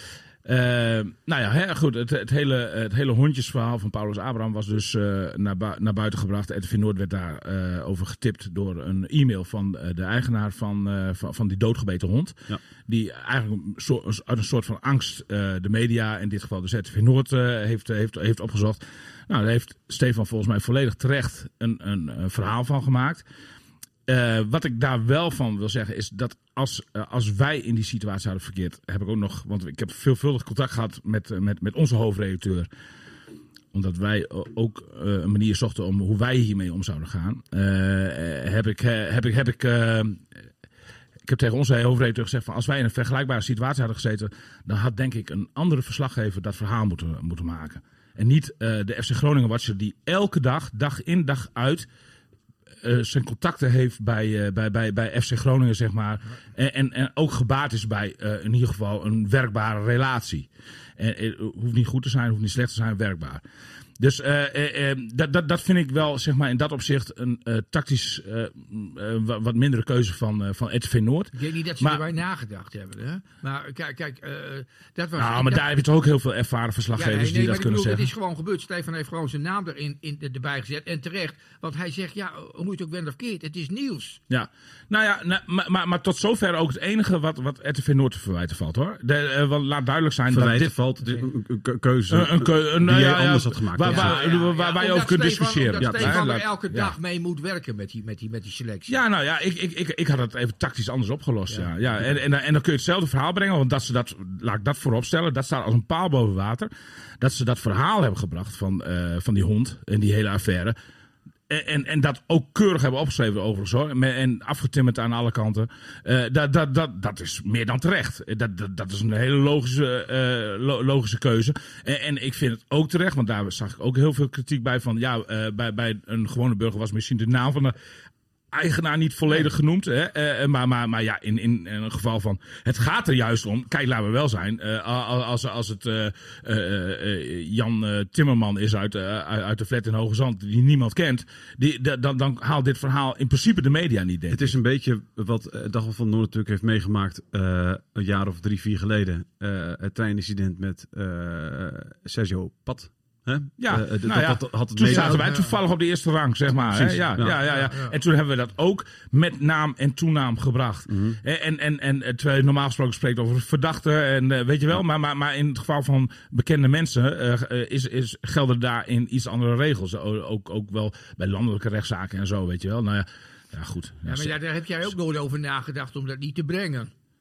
Eh, nou ja, hè, goed. Het, het, hele, het hele hondjesverhaal van Paulus Abraham was dus eh, naar, bui- naar buiten gebracht. RTV Noord werd daarover over getipt door een e-mail van eh, de eigenaar van, eh, van, van die doodgebeten hond. Ja. Die eigenlijk een soort- uit een soort van angst eh, de media, in dit geval dus RTV Noord, eh, heeft, heeft, heeft opgezocht. Nou, daar heeft Stefan volgens mij volledig terecht een, een, een verhaal van gemaakt. Eh, wat ik daar wel van wil zeggen is dat als, eh, als wij in die situatie hadden verkeerd, heb ik ook nog, want ik heb veelvuldig contact gehad met, eh, met, met onze hoofdredacteur. Omdat wij o- ook eh, een manier zochten om hoe wij hiermee om zouden gaan. Eh, eh, heb ik, eh, heb ik, heb ik, eh, ik heb tegen onze hoofdredacteur gezegd van als wij in een vergelijkbare situatie hadden gezeten, dan had denk ik een andere verslaggever dat verhaal moeten, moeten maken. En niet eh, de FC Groningen watcher die elke dag, dag in dag uit, eh, zijn contacten heeft bij, eh, bij, bij, bij FC Groningen, zeg maar. En, en, en ook gebaat is bij eh, in ieder geval een werkbare relatie. En, eh, hoeft niet goed te zijn, hoeft niet slecht te zijn, werkbaar. Dus eh, eh, eh, dat, dat, dat vind ik wel, zeg maar, in dat opzicht een eh, tactisch eh, m, eh, wa- wat mindere keuze van, eh van RTV Noord. Ik denk niet dat ze Maar- erbij nagedacht hebben. Hè? Maar kijk, kijk eh, dat was... Nou, maar daar heb je toch ook heel veel ervaren Ja, nee, verslaggevers nee, die maar dus dat ik kunnen bedoel, zeggen. Het is gewoon gebeurd. Stefan heeft gewoon zijn naam erin in, erbij gezet. En terecht. Want hij zegt, ja, hoe je het ook bent of keert, het is nieuws. Ja, nou ja, nou, maar, maar, maar tot zover ook het enige wat, wat RTV Noord te verwijten valt hoor. De, eh, want laat duidelijk zijn Verwijten dat dit valt dit- een, een- een keuze een, een keu- een- die nou jij ja, ja, anders had gemaakt. Waar, ja. waar, waar- waar wij Omdat over kunnen Stefan- discussiëren. Omdat hè, Stefan er laat- elke ja. dag mee moet werken met die, met die, met die selectie. Ja, nou ja, ik, ik, ik, ik had het even tactisch anders opgelost. Ja. Ja. en, en, dan- en dan kun je hetzelfde verhaal brengen, want dat ze dat, laat ik dat voorop stellen, dat staat als een paal boven water. Dat ze dat verhaal hebben gebracht van, eh, van die hond en die hele affaire. En, en, en dat ook keurig hebben opgeschreven overigens hoor. En- En afgetimmerd aan alle kanten. Eh, dat, dat, dat, dat is meer dan terecht. Eh, Dat, dat, dat is een hele logische, eh, lo- logische keuze. En, en ik vind het ook terecht. Want daar zag ik ook heel veel kritiek bij. Van ja, eh, bij, bij een gewone burger was misschien de naam van de eigenaar niet volledig genoemd. Hè? Eh, eh, maar, maar, maar ja, in, in, in een geval van. Het gaat er juist om. Kijk, laten we wel zijn. eh, al- als, als het eh, eh, eh, eh, Jan eh, Timmerman is uit, eh, uit uit de flat in Hoge Zand. die niemand kent. Die, da- dan, dan haalt dit verhaal in principe de media niet. Denk. ik. Het is een beetje wat eh, Dagel van Noord natuurlijk heeft meegemaakt eh, een jaar of drie, vier geleden. Eh, het treinincident met eh, Sergio Pat. Hè? Ja, Eh, d- nou ja, dat, dat had het Toen media- zaten wij toevallig op de eerste rang, zeg maar. hè? Precies, Ja, ja. ja. Ja, ja, ja. En toen hebben we dat ook met naam en toenaam gebracht. Mhm. En, en, en, en eh, terwijl je normaal gesproken spreekt over verdachten en eh, weet je wel. Maar, maar, maar in het geval van bekende mensen eh, eh, is, is, gelden daarin iets andere regels. O- Ook, ook wel bij landelijke rechtszaken en zo, weet je wel. Nou ja, ja goed. Ja, Ja, maar ja, daar heb jij ook nooit over nagedacht om dat niet te brengen.